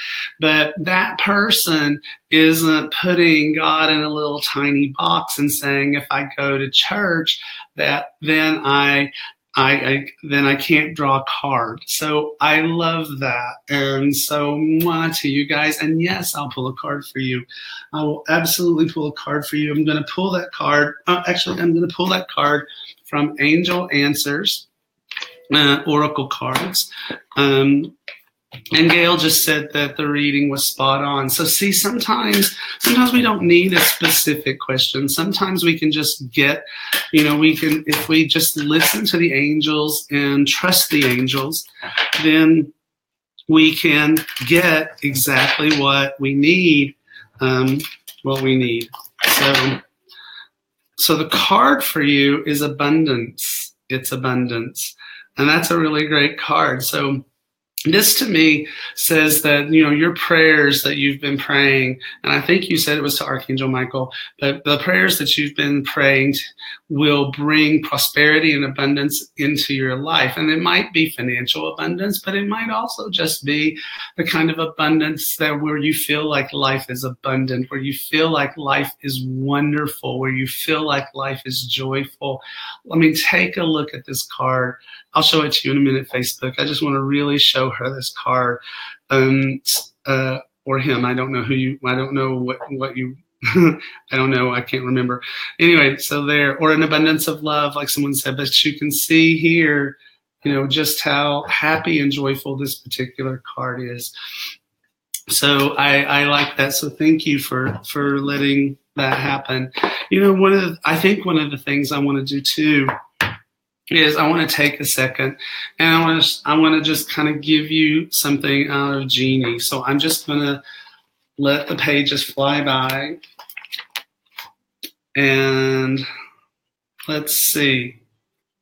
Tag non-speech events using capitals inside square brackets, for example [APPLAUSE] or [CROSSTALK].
but that person isn't putting God in a little tiny box and saying, if I go to church, that then I I, I, then I can't draw a card. So I love that. And so mwah to you guys. And yes, I'll pull a card for you. I will absolutely pull a card for you. I'm going to pull that card. Uh, actually, I'm going to pull that card from Angel Answers, uh, Oracle cards. Um, and Gail just said that the reading was spot on. So see, sometimes, sometimes we don't need a specific question. Sometimes we can just get, you know, we can, if we just listen to the angels and trust the angels, then we can get exactly what we need, um, what we need. So, so the card for you is abundance. It's abundance. And that's a really great card. So, this to me says that you know your prayers that you've been praying and i think you said it was to archangel michael but the prayers that you've been praying will bring prosperity and abundance into your life and it might be financial abundance but it might also just be the kind of abundance that where you feel like life is abundant where you feel like life is wonderful where you feel like life is joyful Let me take a look at this card I'll show it to you in a minute, Facebook. I just want to really show her this card, um, uh, or him. I don't know who you. I don't know what what you. [LAUGHS] I don't know. I can't remember. Anyway, so there, or an abundance of love, like someone said. But you can see here, you know, just how happy and joyful this particular card is. So I, I like that. So thank you for for letting that happen. You know, one of the, I think one of the things I want to do too is I want to take a second and I want to I want to just kind of give you something out of Genie. So I'm just going to let the pages fly by and let's see.